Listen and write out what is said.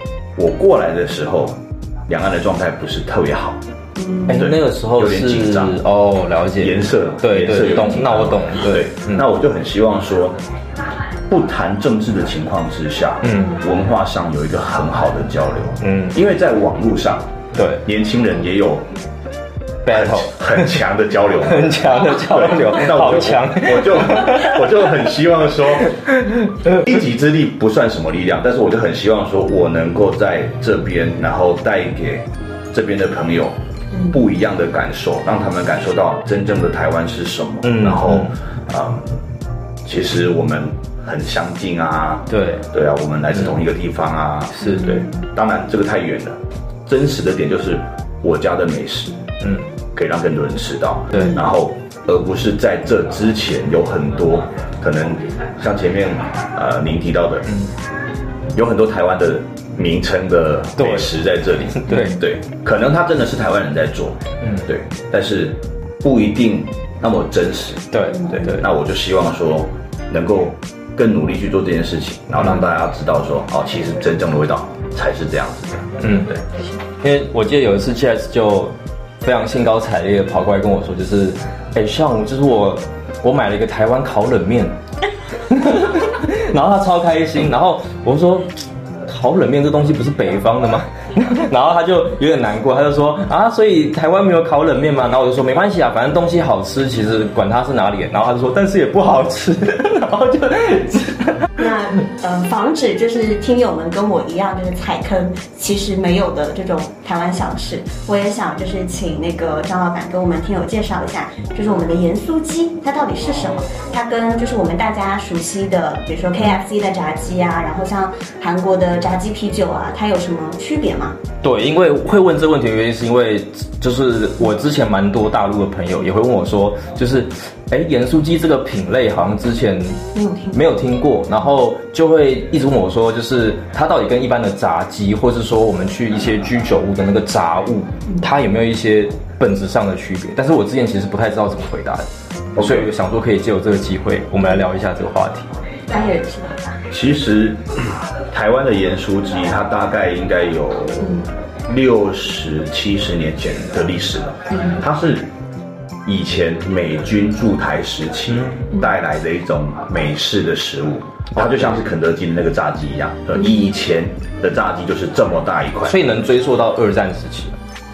我过来的时候，两岸的状态不是特别好，那个时候有点是紧张。哦，了解。颜色对对懂颜色有点紧张。那我懂对。那我就很希望说，不谈政治的情况之下，嗯。文化上有一个很好的交流，嗯。因为在网络上，对。年轻人也有很 battle 很强的交流，很强的交流，那我强，我就我就很希望说，一己之力不算什么力量，但是我就很希望说，我能够在这边，然后带给这边的朋友不一样的感受，让他们感受到真正的台湾是什么，嗯然后，嗯，其实我们很相近啊，对。对啊，我们来自同一个地方啊，是。对，当然这个太远了，真实的点就是我家的美食，嗯。可以让更多人吃到。对。然后而不是在这之前有很多可能像前面呃您提到的，有很多台湾的名称的美食在这里。对。对，可能他真的是台湾人在做，嗯。对，但是不一定那么真实。对。对。对。那我就希望说能够更努力去做这件事情，然后让大家知道说，哦，其实真正的味道才是这样子。的。嗯。对。因为我记得有一次 Jazz 就非常兴高采烈的跑过来跟我说，就是，哎，上午就是我我买了一个台湾烤冷面，然后他超开心，然后我说。烤冷面这东西不是北方的吗？然后他就有点难过，他就说啊，所以台湾没有烤冷面吗？然后我就说没关系啊，反正东西好吃，其实管它是哪里。然后他就说，但是也不好吃，后就 那呃，防止就是听友们跟我一样，就是踩坑其实没有的这种台湾小吃，我也想就是请那个张老板给我们听友介绍一下，就是我们的盐酥鸡它到底是什么？它跟就是我们大家熟悉的，比如说 KFC 的炸鸡啊，然后像韩国的炸鸡啤酒啊，它有什么区别吗？对，因为会问这个问题的原因，是因为就是我之前蛮多大陆的朋友也会问我说，就是，哎，盐酥鸡这个品类好像之前没有听过。没有听过，然后就会一直问我说，就是它到底跟一般的炸鸡，或是说我们去一些居酒屋的那个炸物，它有没有一些本质上的区别？但是我之前其实不太知道怎么回答的，OK 所以我想说可以借由这个机会，我们来聊一下这个话题。专业人士的话，其实台湾的盐酥鸡，它大概应该有六十七十年前的历史了。它是以前美军驻台时期带来的一种美式的食物，它就像是肯德基的那个炸鸡一样。呃以前的炸鸡就是这么大一块，所以能追溯到二战时期。